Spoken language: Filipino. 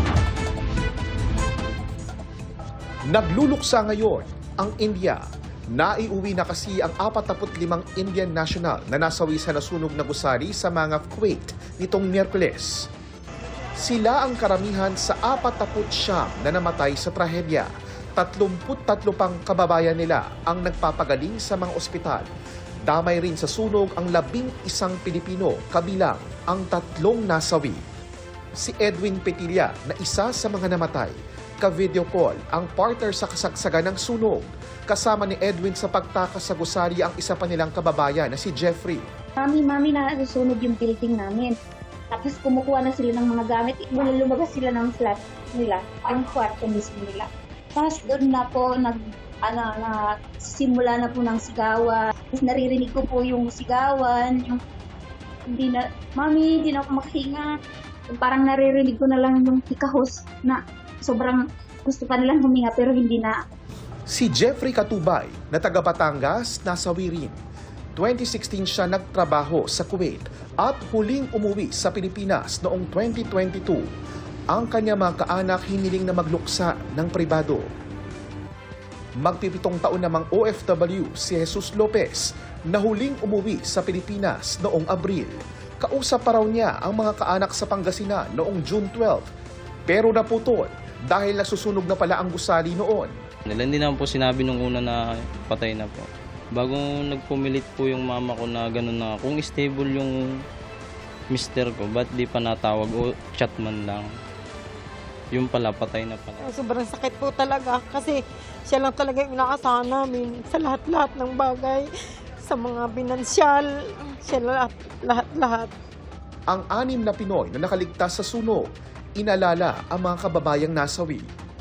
Nagluluksa ngayon ang India. Naiuwi na kasi ang 45 Indian national na nasawi sa nasunog na gusali sa mga Kuwait nitong Miyerkules. Sila ang karamihan sa 40 siyam na namatay sa trahedya. 33 pang kababayan nila ang nagpapagaling sa mga ospital. Damay rin sa sunog ang labing isang Pilipino kabilang ang tatlong nasawi. Si Edwin Petilla na isa sa mga namatay ka-video call ang partner sa kasagsagan ng sunog. Kasama ni Edwin sa pagtakas sa gusali ang isa pa nilang kababayan na si Jeffrey. Mami, mami, nasusunog yung building namin. Tapos kumukuha na sila ng mga gamit. Lumabas sila ng flat nila, yung kwarto mismo nila. Tapos doon na po, nag, ano, na, simula na po ng sigawan. Naririnig ko po yung sigawan, yung hindi na, mami, hindi na ako makahinga. Parang naririnig ko na lang yung hikahos na sobrang gusto pa nilang huminga pero hindi na. Si Jeffrey Katubay na taga Batangas nasawi rin. 2016 siya nagtrabaho sa Kuwait at huling umuwi sa Pilipinas noong 2022. Ang kanya mga kaanak hiniling na magluksa ng pribado. Magpipitong taon namang OFW si Jesus Lopez na huling umuwi sa Pilipinas noong Abril. Kausap pa raw niya ang mga kaanak sa Pangasinan noong June 12. Pero naputol dahil nasusunog na pala ang gusali noon. Hindi naman po sinabi nung una na patay na po. Bago nagpumilit po yung mama ko na gano'n na kung stable yung mister ko, ba't di pa natawag o chat man lang. Yung pala, patay na pala. Sobrang sakit po talaga kasi siya lang talaga yung inaasahan namin sa lahat-lahat ng bagay. Sa mga pinansyal, siya lahat, lahat-lahat. Ang anim na Pinoy na nakaligtas sa sunog, inalala ang mga kababayang nasawi.